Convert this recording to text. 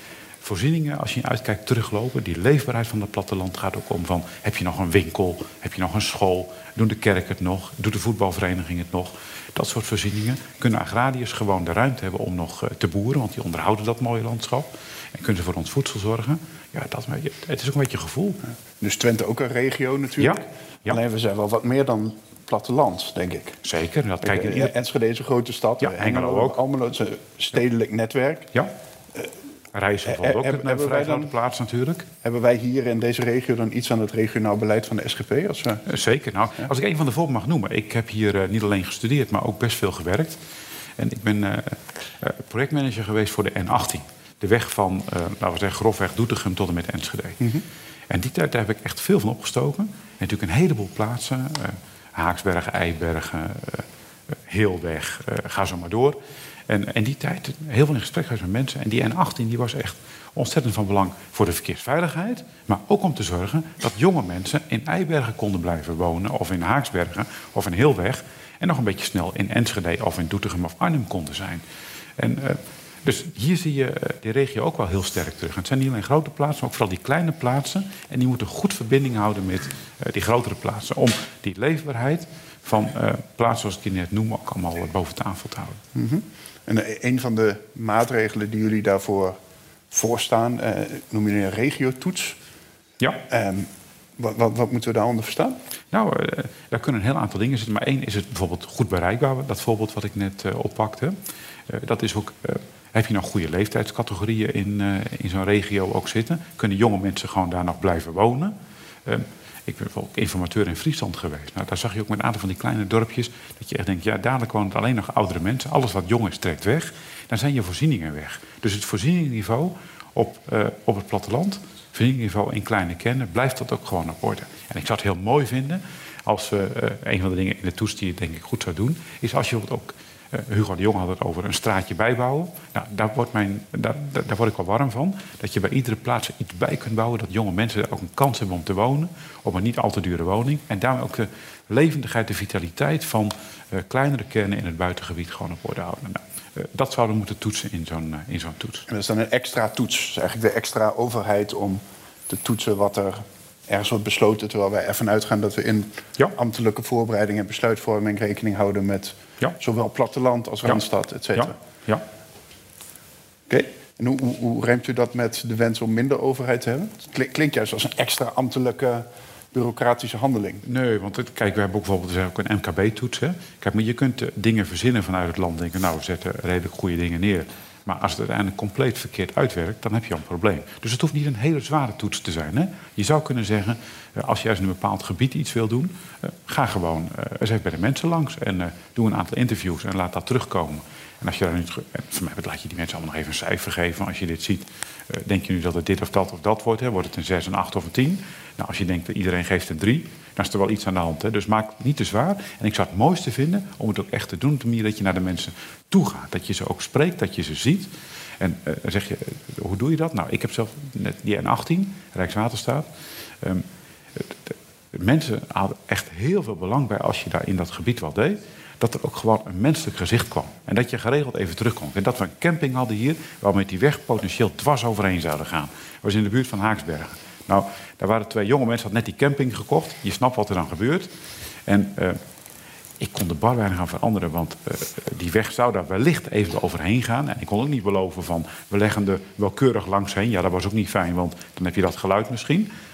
voorzieningen, als je uitkijkt, teruglopen. Die leefbaarheid van het platteland gaat ook om van... heb je nog een winkel, heb je nog een school... doen de kerk het nog, doet de voetbalvereniging het nog. Dat soort voorzieningen kunnen agrariërs gewoon de ruimte hebben om nog eh, te boeren... want die onderhouden dat mooie landschap. En kunnen ze voor ons voedsel zorgen. Ja, dat, het is ook een beetje gevoel. Dus Twente ook een regio natuurlijk. Ja, ja. Alleen we zijn wel wat meer dan platteland, denk ik. Zeker, dat kijk in Eh, ieder... Enschede is een grote stad. Ja, Hengelo ook. Is een stedelijk netwerk. Ja. Reizen valt eh, ook hebben- een vrij grote plaats natuurlijk. Hebben wij hier in deze regio dan iets aan het regionaal beleid van de SGP? Als we... Eh, Zeker. Nou, als ik een van de voorbeelden mag noemen. Ik heb hier eh, niet alleen gestudeerd, maar ook best veel gewerkt. En ik ben eh, eh, projectmanager geweest voor de N18. De weg van, eh, laten we zeggen, grofweg Doetinchem tot en met Enschede. En die tijd daar heb ik echt veel van opgestoken. En natuurlijk een heleboel plaatsen. eh, Haaksbergen, Eibergen, eh, eh, Heelweg, eh, ga zo maar door. En die tijd heel veel in gesprek geweest met mensen. En die N18 die was echt ontzettend van belang voor de verkeersveiligheid. Maar ook om te zorgen dat jonge mensen in Eibergen konden blijven wonen. Of in Haaksbergen of in Heelweg. En nog een beetje snel in Enschede of in Doetinchem of Arnhem konden zijn. En, eh, dus hier zie je eh, die regio ook wel heel sterk terug. Het zijn niet alleen grote plaatsen, maar ook vooral die kleine plaatsen. En die moeten goed verbinding houden met eh, die grotere plaatsen. Om die leefbaarheid van plaatsen zoals ik die net noem ook allemaal boven tafel te houden. Mhm. En eh, een van de maatregelen die jullie daarvoor voorstaan, eh noem je een regiotoets. Ja. Ehm, wat, wat, wat moeten we daaronder verstaan? Nou, eh, daar kunnen een heel aantal dingen zitten. Maar één is het bijvoorbeeld goed bereikbaar. Dat voorbeeld wat ik net oppakte. Dat is ook, heb je nog goede leeftijdscategorieën in, in zo'n regio ook zitten? Kunnen jonge mensen gewoon daar nog blijven wonen? Eh, ik ben bijvoorbeeld informateur in Friesland geweest. Nou, daar zag je ook met een aantal van die kleine dorpjes... dat je echt denkt, ja, dadelijk wonen alleen nog oudere mensen. Alles wat jong is, trekt weg. Dan zijn je voorzieningen weg. Dus het voorzieningsniveau op, uh, op het platteland... in kleine kennen, blijft dat ook gewoon op orde. En ik zou het heel mooi vinden als we... Uh, een van de dingen in de toets die je denk ik goed zou doen... is als je ook Hugo de Jong had het over een straatje bijbouwen. Nou, daar, wordt mijn, daar, daar, word ik wel warm van. Dat je bij iedere plaats iets bij kunt bouwen. Dat jonge mensen ook een kans hebben om te wonen. Op een niet al te dure woning. En daarmee ook de levendigheid, de vitaliteit van uh, kleinere kernen in het buitengebied gewoon op orde houden. Nou, uh, dat zouden we moeten toetsen in zo'n in zo'n toets. En dat is dan een extra toets. eigenlijk de extra overheid om te toetsen wat er ergens wordt besloten. Terwijl wij ervan uitgaan dat we in ja. ambtelijke voorbereiding en besluitvorming rekening houden met ja. zowel platteland als randstad, et cetera. Ja. Oké. Okay. En hoe, hoe, hoe remt u dat met de wens om minder overheid te hebben? Het klinkt juist als een extra ambtelijke bureaucratische handeling. Nee, want het, kijk, we hebben ook bijvoorbeeld ook een MKB-toets. Kijk, maar je kunt dingen verzinnen vanuit het land. Denken, nou, we zetten redelijk goede dingen neer. Maar als het uiteindelijk compleet verkeerd uitwerkt, dan heb je een probleem. Dus het hoeft niet een hele zware toets te zijn. Hè? Je zou kunnen zeggen, als je juist in een bepaald gebied iets wil doen, ga gewoon eens even bij de mensen langs en doe een aantal interviews en laat dat terugkomen. En als je daar nu, voor mij laat je die mensen allemaal nog even een cijfer geven. Als je dit ziet, denk je nu dat het dit of dat of dat wordt? Hè? Wordt het een 6, een 8 of een 10? Nou, als je denkt dat iedereen geeft een 3, dan is er wel iets aan de hand. Hè? Dus maak het niet te zwaar. En ik zou het mooiste vinden om het ook echt te doen op de manier dat je naar de mensen toe gaat. Dat je ze ook spreekt, dat je ze ziet. En uh, zeg je, hoe doe je dat? Nou, ik heb zelf net die N18, Rijkswaterstaat. Um, mensen hadden echt heel veel belang bij als je daar in dat gebied wat deed. Dat er ook gewoon een menselijk gezicht kwam. En dat je geregeld even terugkomt. En dat we een camping hadden hier, waar met die weg potentieel dwars overheen zouden gaan. Dat was in de buurt van Haaksbergen. Nou, daar waren twee jonge mensen, hadden net die camping gekocht. Je snapt wat er dan gebeurt. En uh, ik kon de bar weinig gaan veranderen, want uh, die weg zou daar wellicht even overheen gaan. En ik kon ook niet beloven van, we leggen er wel keurig langs heen. Ja, dat was ook niet fijn, want dan heb je dat geluid misschien.